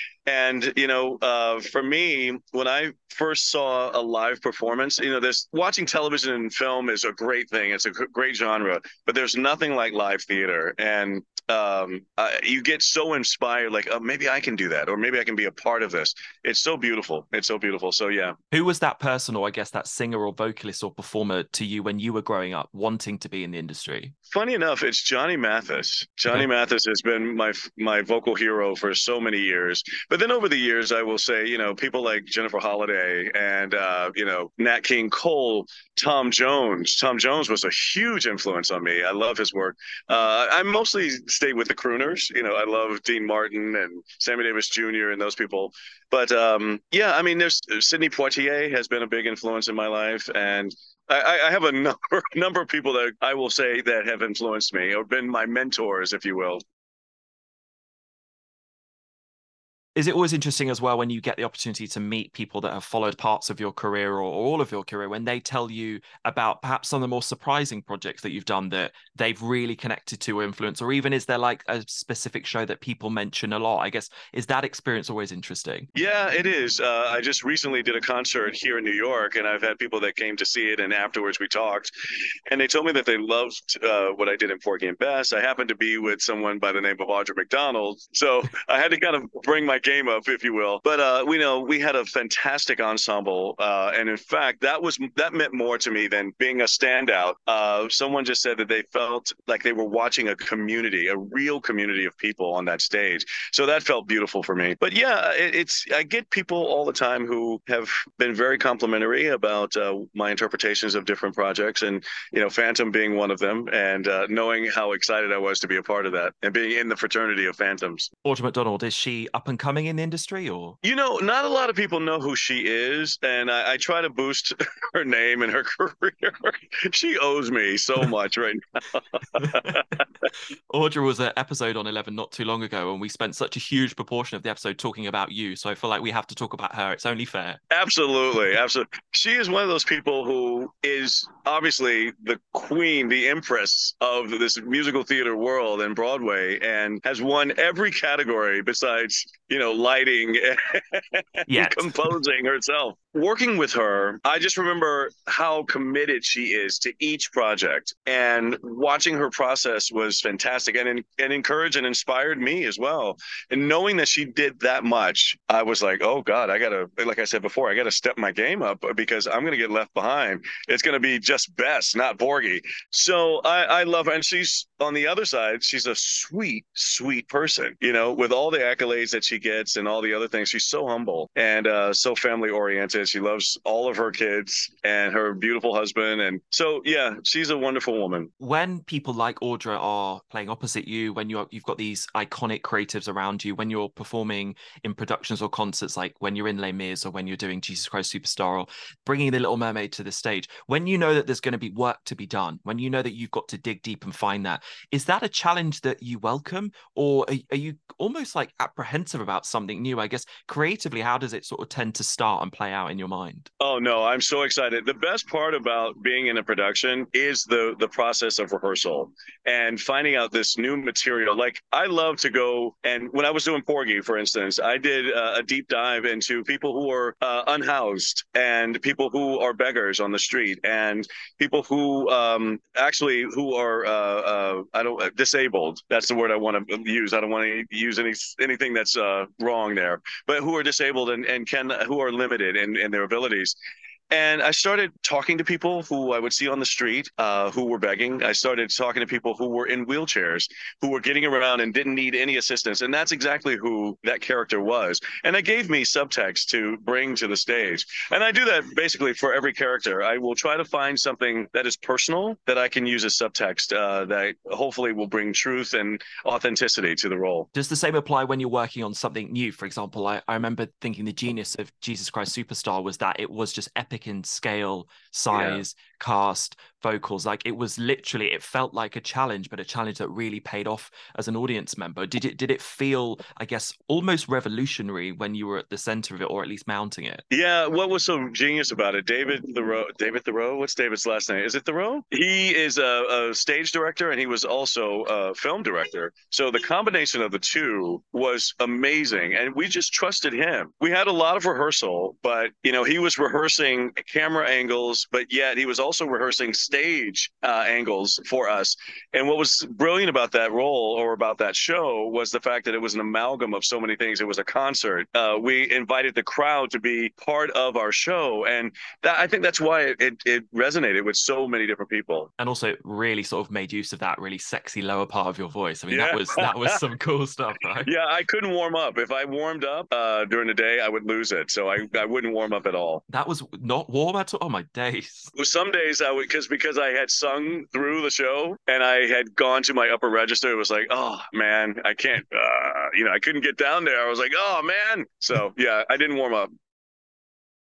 And you know, uh, for me, when I first saw a live performance, you know, this watching television and film is a great thing. It's a great genre, but there's nothing like live theater. And um, uh, you get so inspired, like oh, maybe I can do that, or maybe I can be a part of this. It's so beautiful. It's so beautiful. So yeah. Who was that person, or I guess that singer or vocalist or performer to you when you were growing up, wanting to be in the industry? Funny enough, it's Johnny Mathis. Johnny okay. Mathis has been my my vocal hero for so many years. But then over the years, I will say, you know, people like Jennifer Holliday and uh, you know Nat King Cole, Tom Jones. Tom Jones was a huge influence on me. I love his work. Uh, I mostly stay with the crooners. You know, I love Dean Martin and Sammy Davis Jr. and those people. But um, yeah, I mean, there's Sidney Poitier has been a big influence in my life, and I, I, have a number number of people that I will say that have influenced me or been my mentors, if you will. Is it always interesting as well when you get the opportunity to meet people that have followed parts of your career or, all of your career when they tell you about perhaps some of the more surprising projects that you've done that they've really connected to or influenced? Or even is there like a specific show that people mention a lot? I guess is that experience always interesting? Yeah it is. Uh, i just recently did a concert here in new york and i've had people that came to see it and afterwards we talked and they told me that they loved uh, what i did in porgy and bess. I happened to be with someone by the name of audra mcdonald so i had to kind of bring my game up, if you will. But uh, we know we had a fantastic ensemble, uh, and in fact, that was that meant more to me than being a standout. Uh, someone just said that they felt like they were watching a community, a real community of people on that stage. So that felt beautiful for me. But yeah, it, it's I get people all the time who have been very complimentary about uh, my interpretations of different projects, and you know, Phantom being one of them, and uh, knowing how excited I was to be a part of that and being in the fraternity of Phantoms. Audra McDonald, is she up and coming in the industry or? You know not a lot of people know who she is and i, I try to boost her name and her career. She owes me so much right now. Audra was an episode on 11 not too long ago and we spent such a huge proportion of the episode talking about you so i feel like we have to talk about her. It's only fair. Absolutely absolutely she is one of those people who is obviously the queen the empress of this musical theater world and broadway and has won every category besides you know lighting and composing herself working with her, I just remember how committed she is to each project, and watching her process was fantastic, and and encouraged and inspired me as well. And knowing that she did that much, I was like, oh God, I gotta, like I said before, I gotta step my game up because I'm gonna get left behind. It's gonna be just Bess, not Porgy. So I, I love her, and she's on the other side. She's a sweet, sweet person, you know, with all the accolades that she gets and all the other things. She's so humble and uh, so family oriented she loves all of her kids and her beautiful husband. And so, yeah, she's a wonderful woman. When people like Audra are playing opposite you, when you're, you've got these iconic creatives around you, when you're performing in productions or concerts, like when you're in Les Mis or when you're doing Jesus Christ Superstar or bringing The Little Mermaid to the stage, when you know that there's going to be work to be done, when you know that you've got to dig deep and find that, is that a challenge that you welcome? Or are, are you almost like apprehensive about something new? I guess creatively, how does it sort of tend to start and play out? In your mind? Oh no, I'm so excited. The best part about being in a production is the the process of rehearsal and finding out this new material. Like I love to go and when I was doing Porgy, for instance, I did uh, a deep dive into people who are uh, unhoused and people who are beggars on the street and people who um, actually who are uh, uh I don't uh, disabled. That's the word I want to use. I don't want to use any anything that's uh, wrong there, but who are disabled and, and can who are limited in their abilities. And I started talking to people who I would see on the street uh, who were begging. I started talking to people who were in wheelchairs, who were getting around and didn't need any assistance. And that's exactly who that character was. And it gave me subtext to bring to the stage. And I do that basically for every character. I will try to find something that is personal that I can use as subtext uh, that hopefully will bring truth and authenticity to the role. Does the same apply when you're working on something new? For example, I, I remember thinking the genius of Jesus Christ Superstar was that it was just epic in scale, size, yeah. cast, vocals. Like it was literally, it felt like a challenge, but a challenge that really paid off as an audience member. Did it did it feel, I guess, almost revolutionary when you were at the center of it, or at least mounting it? Yeah. What was so genius about it? David Thoreau. David Thoreau. What's David's last name? Is it Thoreau? He is a, a stage director and he was also a film director. So the combination of the two was amazing, and we just trusted him. We had a lot of rehearsal, but you know he was rehearsing camera angles, but yet he was also rehearsing stage uh, angles for us. And what was brilliant about that role or about that show was the fact that it was an amalgam of so many things. It was a concert. Uh, we invited the crowd to be part of our show, and that I think that's why it, it, it resonated with so many different people. And also, really sort of made use of that really sexy lower part of your voice. I mean, yeah. that was that was some cool stuff, right? Yeah, I couldn't warm up. If I warmed up uh, during the day, I would lose it. So I, I wouldn't warm up at all. That was not warm at all. Oh my days. Well, some days I would because because I had sung through the show and I had gone to my upper register. It was like, oh man, I can't. Uh, you know, I couldn't get down there. I was like, oh man. So yeah, I didn't warm up.